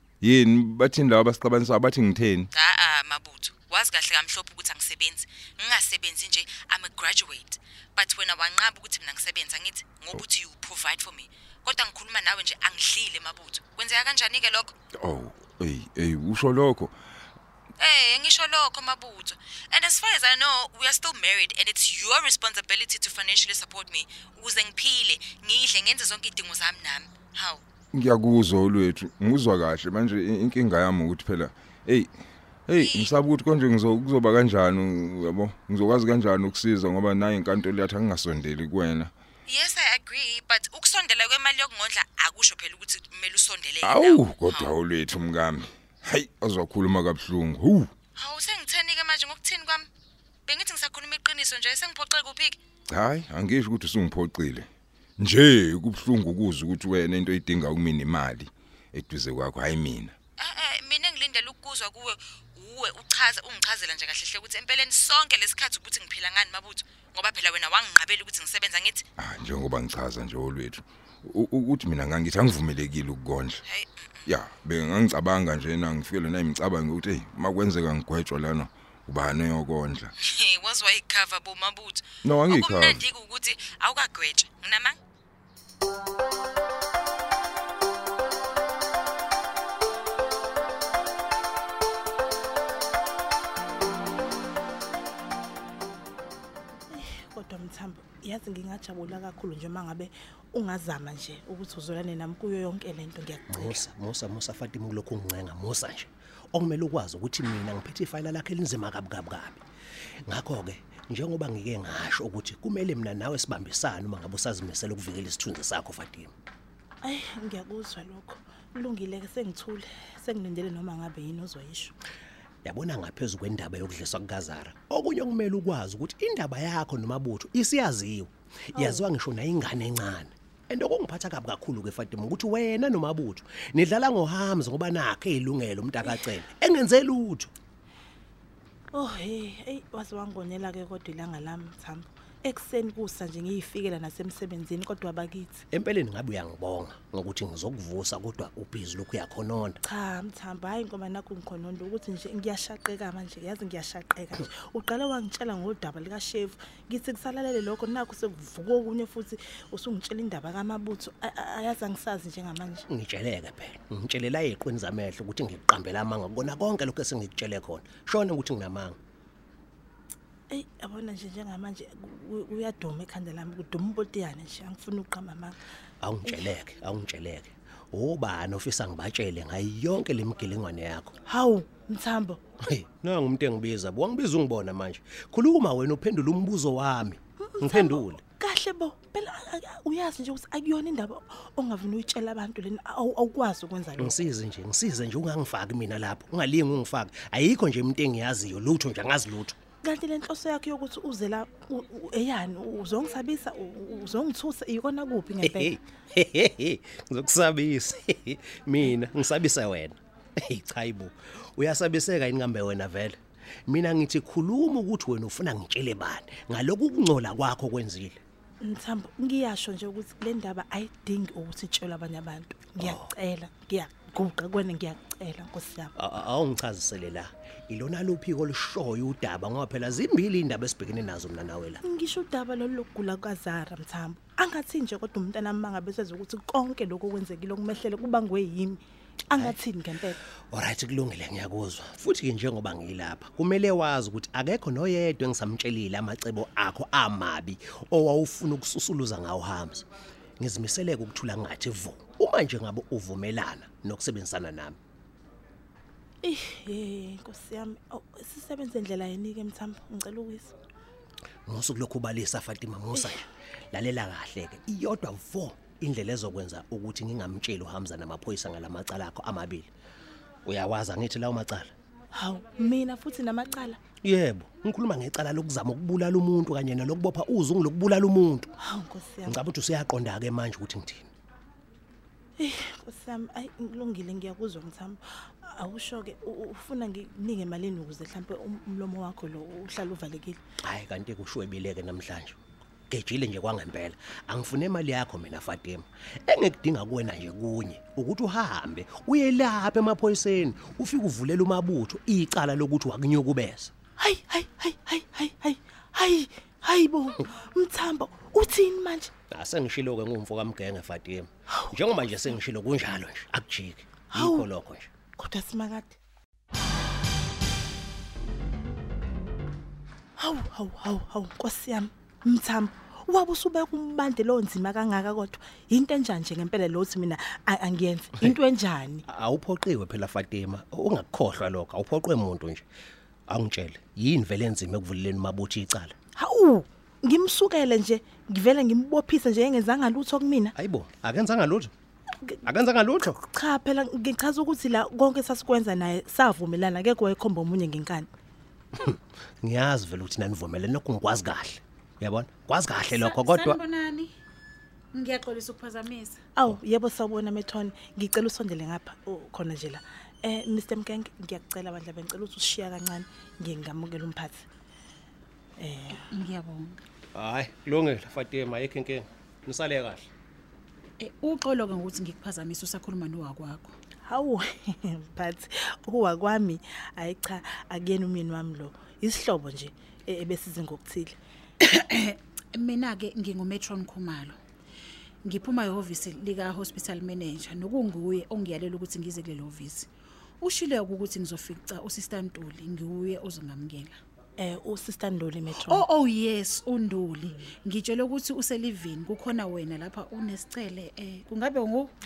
Yini bathini laba basiqabanisa bathi ngitheni? Cha ah mabutho. Wazi kahle kamhlophe ukuthi angisebenzi. Ngingasebenzi nje I'm a graduate. But wena wanqaba ukuthi mina ngisebenza ngithi ngoba uthi you provide for me. Kodwa ngikhuluma nawe nje angidlile mabutho. Kwenzeka kanjani ke lokho? Oh, hey, hey, usho lokho. Eh, ngisho lokho mabutho. And as far as I know, we are still married and it's your responsibility to financially support me ukuze ngiphile, ngidle ngenze zonke idingo zami nami. How? ngiyakuzwa olwethu ngizwa kahle manje i- inkinga yami ukuthi phela hey hey ngisaba ukuthi konje ngizokuzoba kanjani yabo ngizokwazi kanjani ukusiza ngoba naye inkantolo yathi angingasondeli kuwena Yes, I agree, but ukusondela kwemali yokungondla akusho phela ukuthi kumele usondele awu kodwa olwethu mkami hayi ozokhuluma kabhlungu hu Hawu sengithenike manje ngokuthini kwami? Bengithi ngisakhuluma iqiniso nje sengiphoxe kuphiki. Hayi, angisho ukuthi usungiphoqile. Nje kubhlungu ukuzwa ukuthi wena into idinga kumina imali eduze kwakho hayi mina. Eh eh mina ngilindele ukuzwa kuwe uwe uchaze ungichazela nje kahle hle ukuthi empeleni sonke lesikhathi ukuthi ngiphila ngani mabutho ngoba phela wena wanginqabela ukuthi ngisebenza ngithi Ah, njengoba ngichaza nje olwethu. u- ukuthi mina ngangithi angivumelekile ukukondla. hey Ya, bengangicabanga nje na ngifike na imicabango ukuthi hey, makwenzeka ngigwetshwa lana ubani oyokondla. was wayikhava bomabutho No, angiyikhava. okumnandi ukuthi awukagwetshe nginamanga kodwa mthambo yazi ngingajabula kakhulu nje mangabe ungazama nje ukuthi uzolane nami kuyo yonke lento ngiyacela. Musa Musa Musa Fatima kulokhu ungincenga Musa nje okumele ukwazi ukuthi mina ngiphethe ifayila lakhe elinzima kabi kabi kabi ngakho ke njengoba ngike ngasho ukuthi kumele mina nawe sibambisane uma ngabe usazimisela ukuvikela isithunzi sakho Fatima. Ayi ngiyakuzwa lokho. Kulungile ke sengithule sengilindele noma ngabe yini ozoyisho. Yabona ngaphezulu kwendaba yokudliswa kukazara okunye okumele ukwazi ukuthi indaba yakho nomabutho isiyaziwe yaziwa ngisho nayingane encane. And okungiphatha kabi kakhulu ke Fatima ukuthi wena nomabutho nidlala ngohamza ngoba nakhe ilungelo umntakacele engenze lutho. Oh hey hey wazi wangonela ke kodwa ilanga lami mthambo ekseni kusa nje ngiyifikela nasemsebenzini kodwa bakithi. Empeleni ngabe uyangibonga ngokuthi ngizokuvusa kodwa ubhizi lokhu yakhononda cha mthamba hayi ngoba nakho ngikhononda ukuthi nje ngiyashaqeka manje yazi ngiyashaqeka nje. Uqale wangitshela ngodaba lika chef ngithi kusalalele lokho nakho sekuvuka okunye futhi usungitshela indaba kamabutho. A- a- ayazi angisazi njengamanje. Ngitsheleke phela ngitshelela eqweni zamehlo ukuthi ngikuqambela amanga kona konke lokho esengikutshele khona. Shona ukuthi nginamanga. Ey yabona nje njengamanje ku- ku- uyaduma ekhanda lami kuduma umpotiyane nje angifuni uqamba amanga. Awungitsheleke awungitsheleke ubani ofisa ngibatshele ngayo yonke lemigilingwane yakho? Hawu mthambo. Hey nangu umuntu engibiza. Wangibiza ungibona manje. Khuluma wena uphendula umbuzo wami. Ngiphendule. kahle bo. Phela a- a- uyazi nje ukuthi akuyona indaba ongavuni uyitshela abantu leni awu- awukwazi ukwenza lokho. Ngisize nje ngisize nje ungangifaki mina lapho. Ungalingi ungifaki ayikho nje umuntu engiyaziyo. Lutho nje angazi lutho. Kanti lenhloso yakhe yokuthi uze la u- u- eyani uzongisabisa u- u- uzongithusa ikona kuphi ngempela? Ngizokusabisa. Mina ngisabisa wena. Hey cha ibo uyasabiseka yini ngambe wena vele? Mina ngithi khuluma ukuthi wena ufuna ngitshele bani? Ngaloku kungcola kwakho kwenzile. Mthambo ngiyasho nje ukuthi le ndaba ayidingi ukuthi itshelwe abanye abantu. Ngiyacela ngiyaguqa kwena ngiyacela nkosi yami. A- a- awungichazisele la ilona luphiko olushoyo udaba ngoba phela zimbili indaba esibhekene nazo mina nawe la ngisho udaba lolu lokugula kukazara mthambo angathi nje kodwa umntana mangabe seza ukuthi konke lokho kwenzekile okumehlele kubangwe yimi angathini ngempela Alright kulungile ngiyakuzwa. Futhi ke njengoba ngilapha, kumele wazi ukuthi akekho noyedwa engisamtshelile amacebo akho amabi owawufuna ukususuluza ngawo Hamza. Ngizimiseleke ukuthula ngathi vu. Uma nje ngabe uvumelana nokusebenzisana nami. Eh nkosi yami awu, sisebenze indlela yenike mthambo ngicela ukuyisa Ngosuku lokhu balisa Fatima Musa. nje. Lalela kahle ke. Iyodwa vo indlela ezokwenza ukuthi ngingamtsheli uHamza namaphoyisa ngalamacala akho amabili. Uyawazi ngithi lawo macala. hawu mina futhi namacala Yebo, ngikhuluma ngecala lokuzama ukubulala umuntu kanye nalokubopha uzungu lokubulala umuntu. hawu nkosi yami Ngicabanga ukuthi useyaqonda ke manje ukuthi ngithini. Yami ayi ngilungile ngiyakuzwa mthambo awusho ke u- u- ufuna nginike malini ukuze mhlambe um- umlomo wakho lo uhlala uvalekile Hayi kanti kushwebileke namhlanje. Gejile nje kwangempela. Angifune imali yakho mina Fatima. Engikudinga kuwena nje kunye ukuthi uhambe uye lapha emaphoyiseni ufike uvulela umabutho icala lokuthi wakunyukubeza. hayi hayi hayi hayi hayi hayi hayi hayi bo mthambo uthini manje Asengishilo ke ngumfo kamgenge Fatima. Njengoba nje sengishilo kunjalo nje akujiki. Yikho lokho nje. kodwa simakade hawu hawu hawu hawu nkosi yami mthambo wabe usubeka umbande lo nzima kangaka kodwa into enjani nje ngempela lo uthi mina angiyenzi into enjani Awuphoqiwe phela Fatima. Ungakukhohlwa lokho. Awuphoqwe umuntu nje. Angitshele, yini vele enzima ekuvuleleni mabutho icala? Hawu ngimsukele nje ngivele ngimbophise nje engenzanga lutho kumina Hayibo, akenzanga lutho. Akenza lutho? cha phela ngichaza ukuthi la konke sasikwenza naye savumelana ngeke wayekhomba omunye ngenkani Ngiyazi vele ukuthi nanivumelene lokho ngikwazi kahle. Uyabona? Kwazi kahle lokho kodwa Sanibonani. Ngiyaxolisa ukuphazamisa. awu yebo sawubona methoni ngicela usondele ngapha oh, khona nje la eh Mr Mkenge ngiyakucela bandla bengicela ukuthi usishiya kancane ngingamukela umphathi Ngiyabonga. hayi kulungile Fatima ayikho inkinga. Nisale kahle. Eh uxolo ke ukuthi ngikuphazamisa usakhuluma nowakwakho. hawu but uwa kwami ayi cha akuyena umyeni wami lo isihlobo nje e- ebesize ngokuthile Mina ke ngingumetron Khumalo. Ngiphuma ehhovisi lika hospital manager nokunguye ongiyalela ukuthi ngize kulelo hhovisi. Ushile ukuthi ngizofica usister Ntuli ngiuye ozongamukela. Eh usister Ndoli metro? Oh oh yes uNduli. Ngitshela ukuthi uselivini kukhona wena lapha unesicele eh kungabe ngu?